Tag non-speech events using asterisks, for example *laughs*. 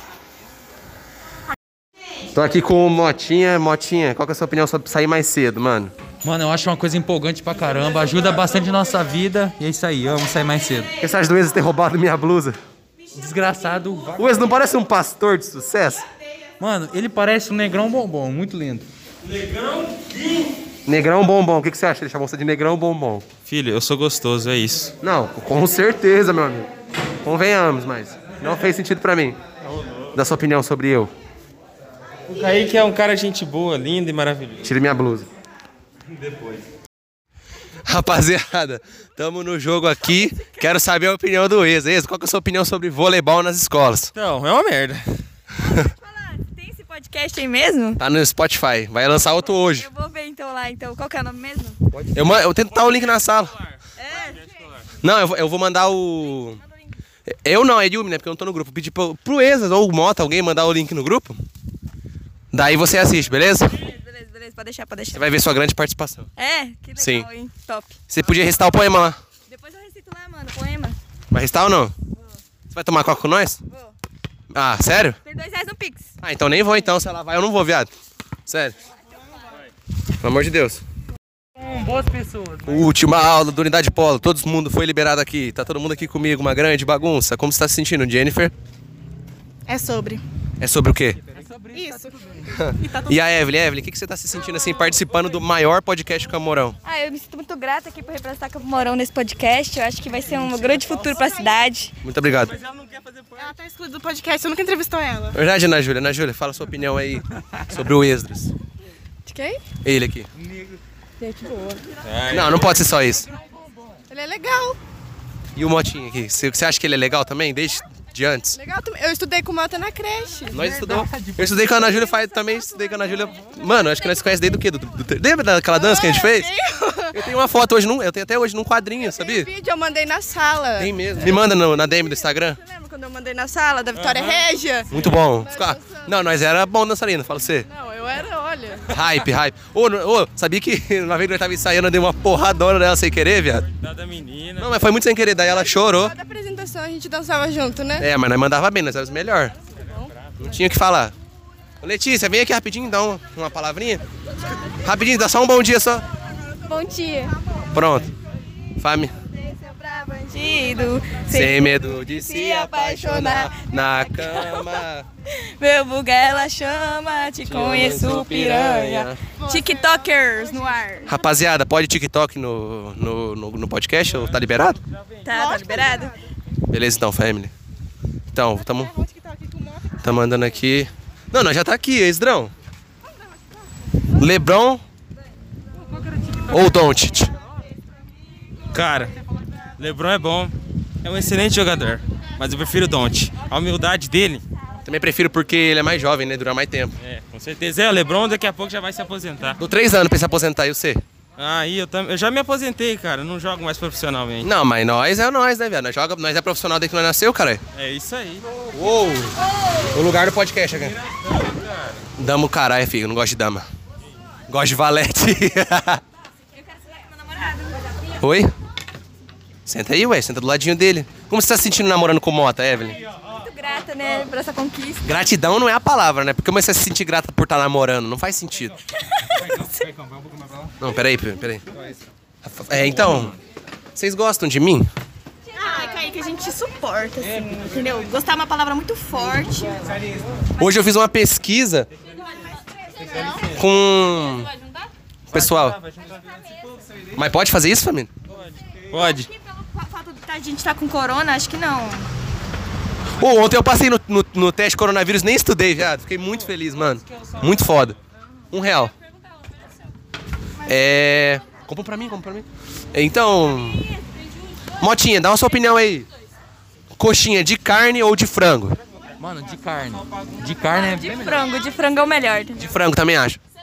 Tô aqui com o Motinha. Motinha, qual que é a sua opinião sobre sair mais cedo, mano? Mano, eu acho uma coisa empolgante pra caramba, ajuda bastante nossa vida. E é isso aí, eu amo sair mais cedo. O que você acha do Enzo ter roubado minha blusa? Desgraçado. O Enzo não parece um pastor de sucesso? Mano, ele parece um negrão bombom, muito lindo. Negrão bombom, o que, que você acha? Ele chamou você de negrão bombom. Filho, eu sou gostoso, é isso. Não, com certeza, meu amigo. Convenhamos, mas não fez sentido pra mim. Da sua opinião sobre eu. O Kaique é um cara gente boa, lindo e maravilhoso. Tire minha blusa. Depois. Rapaziada, tamo no jogo aqui. Quero saber a opinião do Enzo. Enzo, qual que é a sua opinião sobre voleibol nas escolas? Então, é uma merda. Esse podcast aí mesmo? Tá no Spotify. Vai lançar outro hoje. Vou ver então lá, então. Qual que é o nome mesmo? É, Eu, ma- eu tento dar o link na sala. Não, eu vou, eu vou mandar o. Eu não, é Yumi, né? Porque eu não tô no grupo. Pedi pro, pro Exas ou o Mota, alguém mandar o link no grupo. Daí você assiste, beleza? Beleza, beleza, pode deixar, pode Você deixar. vai ver sua grande participação. É? Que legal, Sim. hein? Top. Você podia recitar o poema lá. Depois eu recito lá, mano, poema. Vai recitar ou não? Você vai tomar coca com nós? Vou. Ah, sério? Por dois reais no Pix. Ah, então nem vou então. Se ela vai, eu não vou, viado. Sério. Pelo amor de Deus. São boas pessoas. né? Última aula da Unidade Polo, todo mundo foi liberado aqui, tá todo mundo aqui comigo, uma grande bagunça. Como você tá se sentindo, Jennifer? É sobre. É sobre o quê? Isso. E a Evelyn, Evelyn, o que, que você tá se sentindo assim, participando do maior podcast do Camorão? Ah, eu me sinto muito grata aqui por representar Campo Mourão nesse podcast. Eu acho que vai ser um grande futuro pra cidade. Muito obrigado. Ela tá excluída do podcast, você nunca entrevistou ela. Verdade, Ana Júlia, Ana Júlia, fala sua opinião aí sobre o Esdras. De quem? Ele aqui. Gente boa. Não, não pode ser só isso. Ele é legal. E o Motinho aqui, você você acha que ele é legal também, desde de antes? Legal também. Eu estudei com o Mota na creche. Nós estudamos. Eu estudei com a Ana Júlia, faz- também estudei com a Ana Júlia. Mano, acho que nós se conhece desde o quê? Do- do- do- lembra daquela dança que a gente fez? Eu tenho uma foto hoje, num, eu tenho até hoje num quadrinho, sabia? vídeo eu mandei na sala. Tem mesmo. Me manda no- na DM do Instagram. Lembra quando eu mandei na sala da Vitória Aham. Régia? Muito bom. Ah, Não, nós era bom dançarino, fala você. Não, eu era, olha. Hype, hype. Ô, no- ô, sabia que *laughs* na vez que nós tava ensaiando, eu dei uma porradona nela sem querer, viado? Da menina. Não, mas foi muito sem querer, daí ela chorou. Na apresentação a gente dançava junto, né? É, mas nós mandava bem, nós éramos melhor. Não tinha o que falar. Ô, Letícia, vem aqui rapidinho, dá uma, uma palavrinha. Rapidinho, dá só um bom dia só. É. Bom dia. Pronto. Fame. Bandido, Sem medo de se apaixonar. na cama. Meu buga ela chama, te conheço piranha. TikTokers no ar. Rapaziada, pode TikTok no, no, no, no podcast? Ou tá liberado? Tá, tá liberado? Beleza então, family. Então, tamo. Tá mandando aqui. Não, nós já tá aqui, Esdrão. Lebron ou Doncic? Cara, LeBron é bom, é um excelente jogador, mas eu prefiro o Don't. A humildade dele. Também prefiro porque ele é mais jovem, né? Dura mais tempo. É, com certeza. É, o LeBron daqui a pouco já vai se aposentar. Tô três anos pra se aposentar, e você? Aí eu, tam- eu já me aposentei, cara, não jogo mais profissionalmente. Não, mas nós é nós, né, velho? Nós, joga, nós é profissional desde que nós nasceu, cara. É isso aí. Uou! O lugar do podcast aqui. Dama o caralho, filho. Eu não gosto de dama. Gosto de valete. *laughs* Oi? Senta aí, ué. Senta do ladinho dele. Como você tá se sentindo namorando com o Mota, Evelyn? Muito grata, né, por essa conquista. Gratidão não é a palavra, né? Porque como você se sentir grata por estar namorando? Não faz sentido. Não, peraí, peraí. peraí. É, então... Vocês gostam de mim? Ah, Kaique, a gente suporta, assim, entendeu? Gostar é uma palavra muito forte. Hoje eu fiz uma pesquisa com o pessoal. Mas pode fazer isso, família? Pode. A gente tá com corona, acho que não. Pô, ontem eu passei no, no, no teste coronavírus, nem estudei, viado. Fiquei muito feliz, mano. Muito foda. Um real. É. Compra pra mim, compra pra mim. Então. Motinha, dá uma sua opinião aí. Coxinha de carne ou de frango? Mano, de carne. De carne é Ah, De frango, de frango é o melhor. De frango também acho.